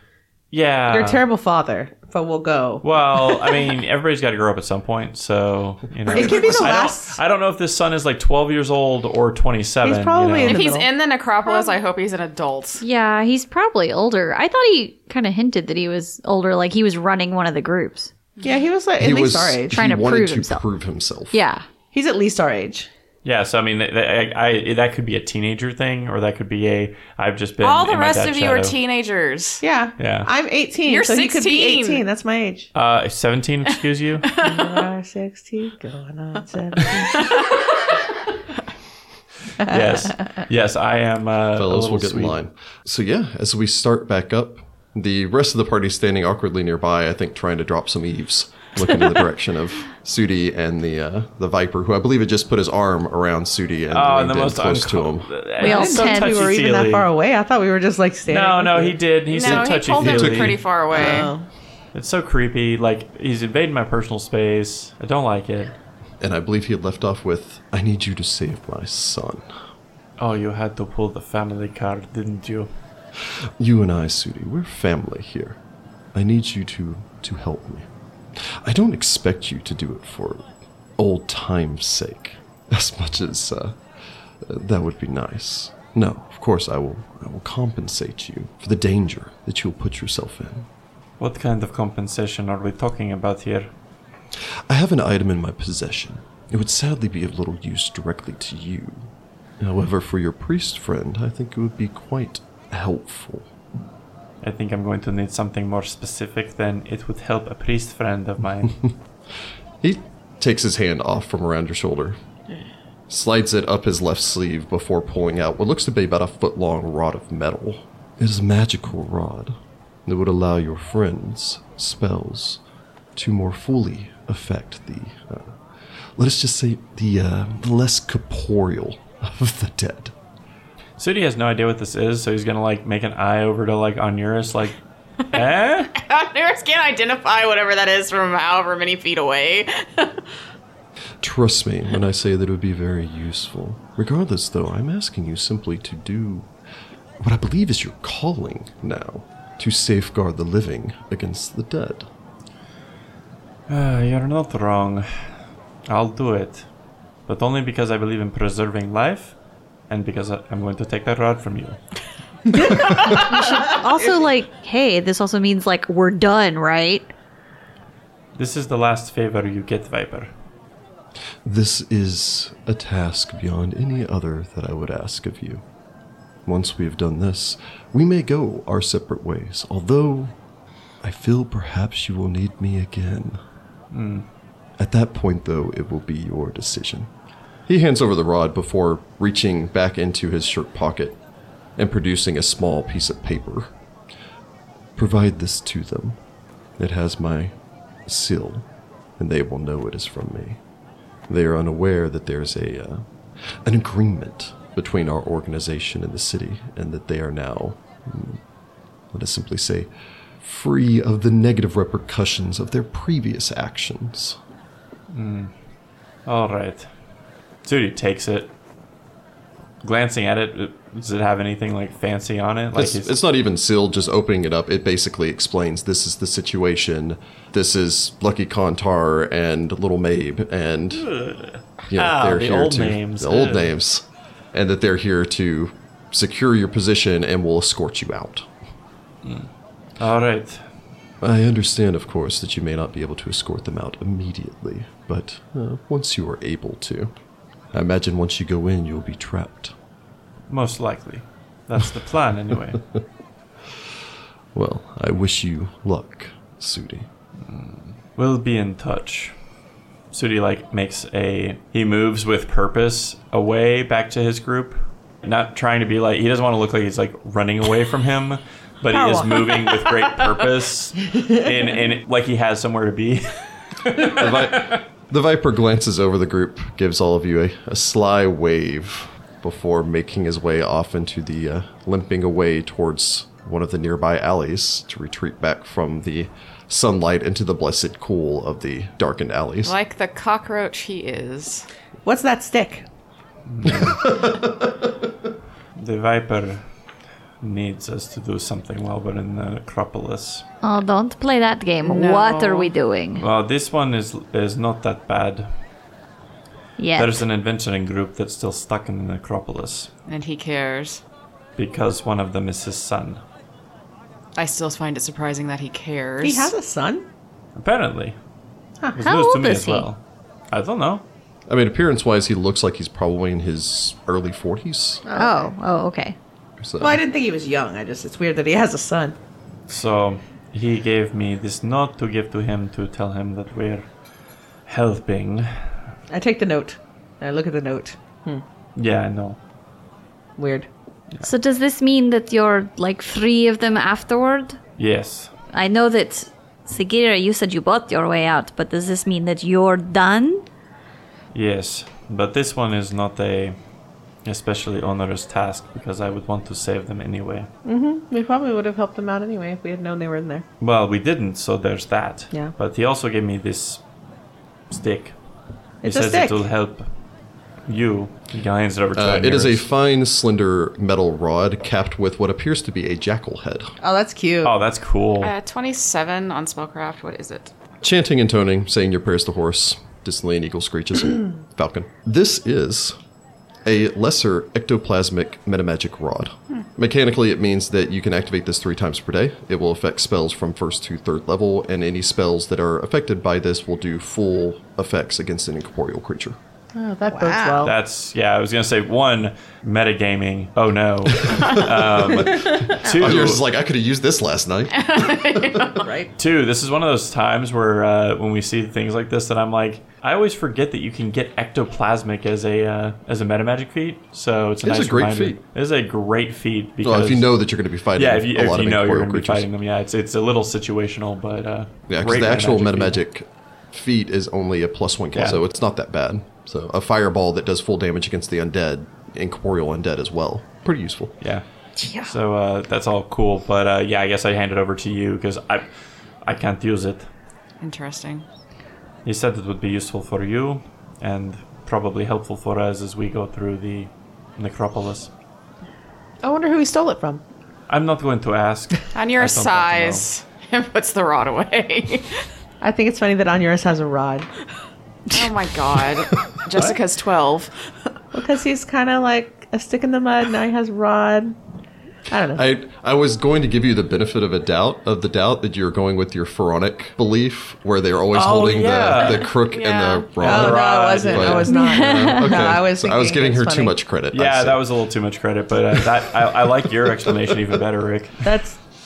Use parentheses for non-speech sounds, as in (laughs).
Yeah. You're a terrible father, but we'll go. Uh, Well, I mean, everybody's got to grow up at some point, so you know. It could be the I don't- last- I don't know if this son is like 12 years old or 27. He's probably you in know. If he's middle. in the necropolis, Um, I hope he's an adult. Yeah, he's probably older. I thought he kind of hinted that he was older, like he was running one of the groups. Yeah, he was like at he least was our age. Trying he to wanted prove to himself. prove himself. Yeah, He's at least our age. yeah. So I mean, th- th- I, I, that could be a teenager thing, or that could be a I've just been. All the in my rest dad's of you are shadow. teenagers. Yeah. Yeah. I'm 18. You're so He could be 16. 18. That's my (laughs) age. Uh, 17, excuse (laughs) you. I'm 16, going on 17. yes, yes, I am. Uh, a Fellows little will get sweet. in line. So, yeah, as we start back up, the rest of the party standing awkwardly nearby, I think trying to drop some eaves, looking (laughs) in the direction of Sudi and the uh, the Viper, who I believe had just put his arm around Sudi and Oh, leaned and the in most close to uncom- him. we Uh, all so said we were even that touchy-feely. far away. I thought we were just like standing. No, no, he did. He No, said he touchy pulled him feely. pretty far away. (laughs) Oh. It's so creepy. Like he's invading my personal space. I don't like it. And I believe he had left off with, I need you to save my son. Oh, you had to pull the family card, didn't you? You and I, Sudi, we're family here. I need you to to help me. I don't expect you to do it for old time's sake, (laughs) as much as uh, that would be nice. No, of course I will. I will compensate you for the danger that you'll put yourself in. What kind of compensation are we talking about here? I have an item in my possession. It would sadly be of little use directly to you. However, for your priest friend, I think it would be quite helpful. I think I'm going to need something more specific than it would help a priest friend of mine. He takes his hand off from around your shoulder, slides it up his left sleeve before pulling out what looks to be about a foot long rod of metal. It is a magical rod that would allow your friends' spells to more fully affect the, uh, let us just say, the, uh, the less corporeal (laughs) of the dead. Sudi has no idea what this is, so he's gonna like make an eye over to like Onuris, like, eh? Nurse can't identify whatever that is from however many feet away. Trust me when I say that it would be very useful. Regardless, though, I'm asking you simply to do what I believe is your calling now to safeguard the living against the dead. Ah, you're not wrong. I'll do it, but only because I believe in preserving life, and because I- I'm going to take that rod from you. also like hey this also means like we're done right This is the last favor you get, Viper. This is a task beyond any other that I would ask of you. Once we have done this, we may go our separate ways, although I feel perhaps you will need me again. At that point, though, it will be your decision. He hands over the rod before reaching back into his shirt pocket and producing a small piece of paper. Provide this to them. It has my seal, and they will know it is from me. They are unaware that there's a uh, an agreement between our organization and the city, and that they are now, mm, let us simply say, free of the negative repercussions of their previous actions. All right. Tootie takes it. Glancing at it, it- does it have anything like fancy on it? Like it's, is- it's not even sealed just opening it up it basically explains this is the situation this is lucky contar and little mabe and you know, Ah, they're the here old to names. the old Ugh. names and that they're here to secure your position and will escort you out all right. i understand of course that you may not be able to escort them out immediately but uh, once you are able to i imagine once you go in you'll be trapped Most likely. That's the plan (laughs) anyway. well i wish you luck sudi We'll be in touch. Sudi like makes a he moves with purpose away back to his group. Not trying to be like he doesn't want to look like he's like running away from him, but he is Oh. moving with great purpose and and like he has somewhere to be. the, vi- the Viper glances over the group, gives all of you a, a sly wave before making his way off into the uh, limping away towards one of the nearby alleys to retreat back from the sunlight into the blessed cool of the darkened alleys. Like the cockroach he is. What's that stick? The Viper needs us to do something while we're in the Acropolis. Oh, don't play that game. No. What are we doing? Well, this one is is not that bad. Yes. There's an adventuring group that's still stuck in the Acropolis And he cares. because one of them is his son. I still find it surprising that he cares. He has a son. Apparently. It was How news to old me is as he? well. I don't know. I mean, appearance wise, he looks like he's probably in his early 40s. oh, oh, okay. So. Well, I didn't think he was young. I just it's weird that he has a son. So he gave me this note to give to him to tell him that we're helping. I take the note. I look at the note. Yeah, I know. Weird. So does this mean that you're like free of them afterward? Yes. I know that Sagira, you said you bought your way out, but does this mean that you're done? Yes. But this one is not a especially onerous task because I would want to save them anyway. We probably would have helped them out anyway if we had known they were in there. Well, we didn't, so there's that. Yeah. But he also gave me this stick. It's he a says stick. it will help you. He hands it over to Uh, it is a Aniris. fine, slender metal rod capped with what appears to be a jackal head. Oh, that's cute. Oh, that's cool. Uh, 27 on Spellcraft. What is it? chanting and toning, saying your prayers to Horus. Distantly an eagle screeches. Falcon. This is a lesser ectoplasmic metamagic rod. Mechanically, it means that you can activate this three times per day. It will affect spells from first to third level, and any spells that are affected by this will do full effects against an incorporeal creature. Oh, that bodes well. That's yeah. I was gonna say one metagaming. (laughs) Oh no. um, Oh, you're just two, like, I could have used this last night. right? two. This is one of those times where uh, when we see things like this, that I'm like, I always forget that you can get ectoplasmic as a uh, as a metamagic feat. So it's a It's a nice great reminder. feat. It is a great feat because well, if you know that you're going to be fighting yeah, if you, a lot if you of know you're incorporeal gonna be creatures. fighting them, yeah, it's it's a little situational, but uh, Yeah, because great the actual metamagic feat. metamagic feat is only a plus one kill, Yeah. so it's not that bad. So a fireball that does full damage against the undead, incorporeal undead as well, pretty useful. Yeah. So uh, that's all cool, but uh, yeah, I guess I hand it over to you because I I can't use it. Interesting. He said it would be useful for you and probably helpful for us as we go through the necropolis. I wonder who he stole it from. I'm not going (laughs) to ask. On I your don't fucking size, (laughs) and puts the rod away. I think it's funny that Onuris has a rod oh my god. Jessica's 12. because he's kind of like a stick in the mud. Now he has a rod. I don't know. I I was going to give you the benefit of a doubt of the doubt that you're going with your pharaonic belief, where they're always Oh, holding yeah. the, the crook Yeah. and the oh rod. no, I rod, wasn't. but- I was not. (laughs) Okay. No, (laughs) I was. so I was thinking giving it's her too funny. much credit. I Yeah, see. that was a little too much credit, but uh, that I, I like your explanation even better, Rick. That's.